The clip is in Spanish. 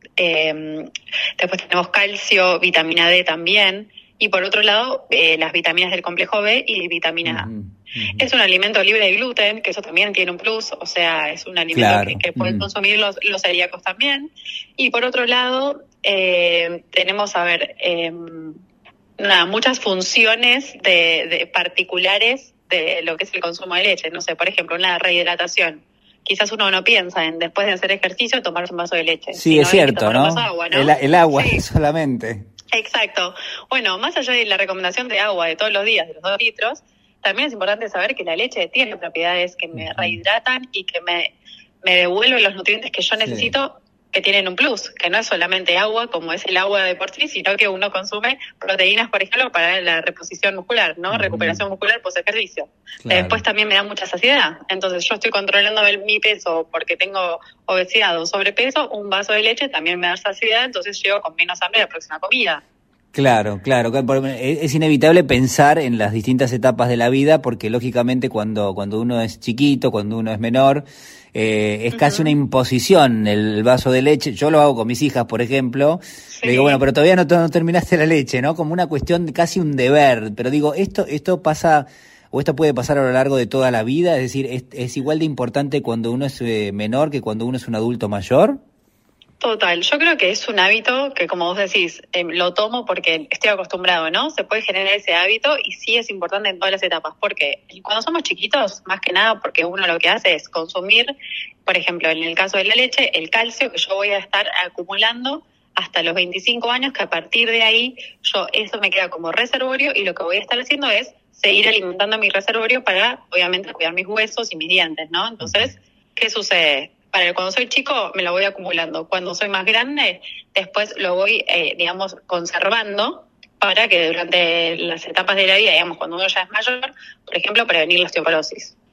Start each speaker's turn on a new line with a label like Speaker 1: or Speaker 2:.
Speaker 1: eh, después tenemos calcio, vitamina D también, y por otro lado, eh, las vitaminas del complejo B y vitamina A. Es un alimento libre de gluten, que eso también tiene un plus, o sea, es un alimento que, pueden consumir los, los celíacos también. Y por otro lado, eh, tenemos, a ver, nada, muchas funciones de, de, particulares de lo que es el consumo de leche. No sé, por ejemplo, una rehidratación quizás uno no piensa en después de hacer ejercicio tomarse un vaso de leche.
Speaker 2: Sí, es cierto, ¿no?
Speaker 1: agua, ¿no?
Speaker 2: El, el agua
Speaker 1: Sí.
Speaker 2: solamente.
Speaker 1: Exacto. Bueno, más allá de la recomendación de agua de todos los días, de los dos litros, también es importante saber que la leche tiene propiedades que me rehidratan y que me, me devuelven los nutrientes que yo necesito, que tienen un plus, que no es solamente agua, como es el agua de por sí, sino que uno consume proteínas, por ejemplo, para la reposición muscular, ¿no? Recuperación muscular post ejercicio.
Speaker 2: Claro.
Speaker 1: Después también me da mucha saciedad. Entonces yo estoy controlando el- mi peso porque tengo obesidad o sobrepeso, un vaso de leche también me da saciedad, entonces llego con menos hambre a la próxima comida.
Speaker 2: Claro, claro. claro, porque Es inevitable pensar en las distintas etapas de la vida porque lógicamente cuando, cuando uno es chiquito, cuando uno es menor, eh, es casi una imposición el vaso de leche. Yo lo hago con mis hijas, por ejemplo. Le digo, bueno, pero todavía no, no terminaste la leche, ¿no? Como una cuestión, de casi un deber. Pero digo, esto, esto pasa, o esto puede pasar a lo largo de toda la vida, es decir, es, es igual de importante cuando uno es eh, menor que cuando uno es un adulto mayor.
Speaker 1: Total, yo creo que es un hábito que, como vos decís, eh, lo tomo porque estoy acostumbrado, ¿no? Se puede generar ese hábito y sí es importante en todas las etapas, porque cuando somos chiquitos, más que nada, porque uno lo que hace es consumir, por ejemplo, en el caso de la leche, el calcio que yo voy a estar acumulando hasta los 25 años, que a partir de ahí yo eso me queda como reservorio y lo que voy a estar haciendo es seguir alimentando mi reservorio para, obviamente, cuidar mis huesos y mis dientes, ¿no? Entonces, ¿qué sucede? Para cuando soy chico me lo voy acumulando. Cuando soy más grande, después lo voy, eh, digamos, conservando para que durante las etapas de la vida, digamos, cuando uno ya es mayor, por ejemplo, prevenir la osteoporosis.